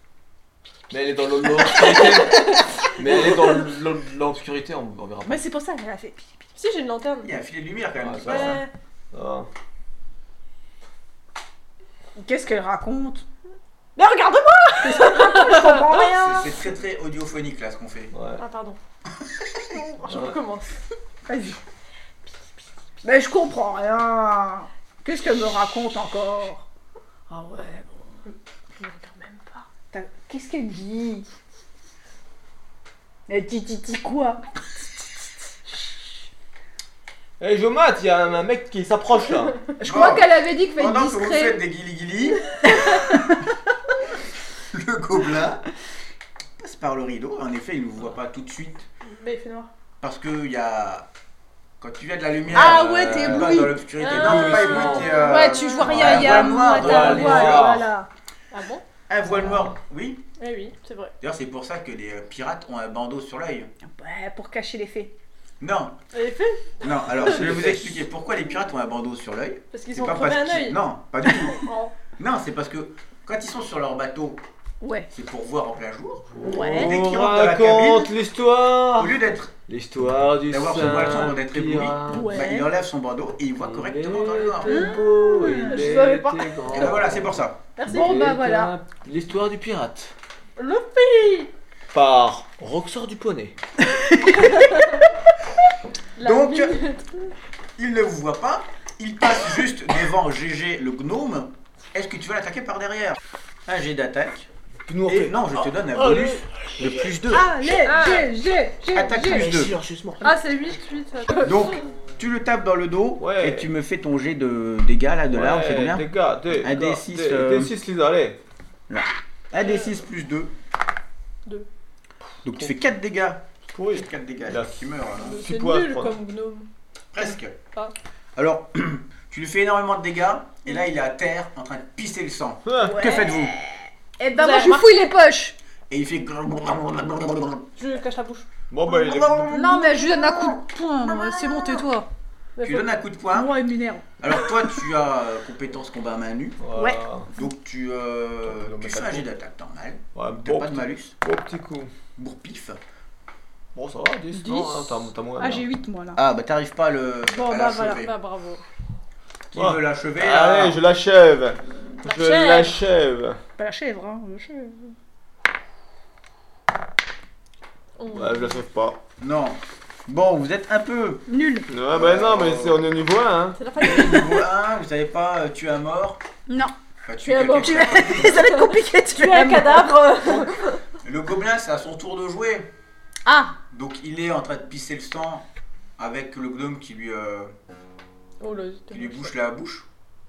Mais elle est dans l'o- l'obscurité. Mais elle est dans l'o- l'obscurité, on on verra pas. Mais c'est pour ça qu'elle a fait. si, j'ai une lanterne. Il y a un filet de lumière quand même Ah, qui ça, passe. Ouais. Ah. Qu'est-ce qu'elle raconte Mais regarde-moi Je comprends C'est- rien. C'est très très audiophonique là ce qu'on fait. Ouais. Ah, pardon. je recommence. Vas-y. Mais je comprends rien. Qu'est-ce qu'elle me raconte encore Ah ouais. Je me regarde même pas. T'as- Qu'est-ce qu'elle dit Elle dit, dit, dit quoi Eh je mate, il y a un un mec qui s'approche là. Je crois crois Bon. qu'elle avait dit qu'il fallait être Pendant que vous faites discret. des guili-guili, le gobelin passe par le rideau. En effet, il ne vous voit pas tout de suite Mais il fait noir. parce qu'il y a Quand tu viens de la lumière. euh, Ah ouais, t'es pas ébloui. Dans l'obscurité. Ah. non, t'es pas ébloui, t'es. euh, Ouais, tu vois rien, il y un a un voile mou noir, à ta ouais, voile, noir. voilà. Ah bon Un voile noir, oui. Eh oui, c'est vrai. D'ailleurs, c'est pour ça que les euh, pirates ont un bandeau sur l'œil. Ouais, pour cacher les faits. Non, Et fait non, alors je vais vous expliquer pourquoi les pirates ont un bandeau sur l'œil. Parce C'est qu'ils ont pas crevé parce un qu'ils- œil. Non, pas du tout. Oh. Non, c'est parce que quand ils sont sur leur bateau, Ouais. c'est pour voir en plein jour. Ouais. Dès On qu'il rentre dans la raconte Au l'histoire lieu d'être L'histoire du d'avoir son voile sombre, d'être ébloui, Saint-Pierre. Ouais. bah, il enlève son bandeau et il voit correctement dans le Ah, noir. Il était beau, il Je savais pas. était grand. Et bah voilà, c'est pour ça. Merci. Bon, Et bah, voilà. L'histoire du pirate. Le Par Roxor du Poney. La Donc- euh, minute. Il ne vous voit pas, il passe juste devant GG le gnome. Est-ce que tu vas l'attaquer par derrière Un jet d'attaque. Et non, je te donne un bonus de plus 2. Allez, Ah. j'ai, j'ai, Attaque j'ai, j'ai. plus 2. Ah, c'est 8, 8. Donc, tu le tapes dans le dos Ouais. et tu me fais ton jet de dégâts là, de là, on fait combien Des gars, des Un gars, D6, des- euh, des six, Lisa, allez. Un des 6 plus 2. Deux. Donc tu fais 4 dégâts. Pourri. 4 dégâts, Là. qui meurt là. Tu C'est pourras nul prendre. comme gnome. Presque. Ah. Alors, tu lui fais énormément de dégâts et là il est à terre en train de pisser le sang. Ah, Que Ouais. faites-vous Eh ben, Vous moi, avez je lui fouille les poches. Et il fait. Tu Je lui cache la bouche. Bon, bah, il est. Non, mais je lui donne un coup de poing, moi. C'est bon, tais-toi. Mais faut- donnes un coup de poing. Moi, il m'énerve. Ah, Alors toi, tu as euh, compétence combat à main nue. Ouais. Donc tu, euh, Attends, tu mais fais t'as un pas- jet d'attaque normal. Ouais, T'as bon, pas de petit- malus. bon petit coup. Bourpif. Bon, ça va, 10. Dix. Non, hein, t'as t'as moins. Ah, là. j'ai 8, moi, là. Ah bah t'arrives pas à le. Bon, à bah, l'achever. Bah, bravo. Qui Ah Ouais. veut l'achever là Allez, je l'achève. Je L'achève. l'achève. Pas la chèvre, hein. la chèvre. On- Ouais, je l'achève pas. Non. Bon, vous êtes un peu. Nul. Ouais, bah, non, mais c'est- on est au niveau 1. Hein. C'est la famille. Niveau 1, vous savez pas euh, tuer un mort. Non. Enfin, Tuer un mort. quelqu'un qui a pas de- Ça va être compliqué, tu Tu as un cadavre. Le gobelin, c'est à son tour de jouer. Ah, Donc il est en train de pisser le sang avec le gnome qui lui, euh, Oh là, qui lui bouche la bouche.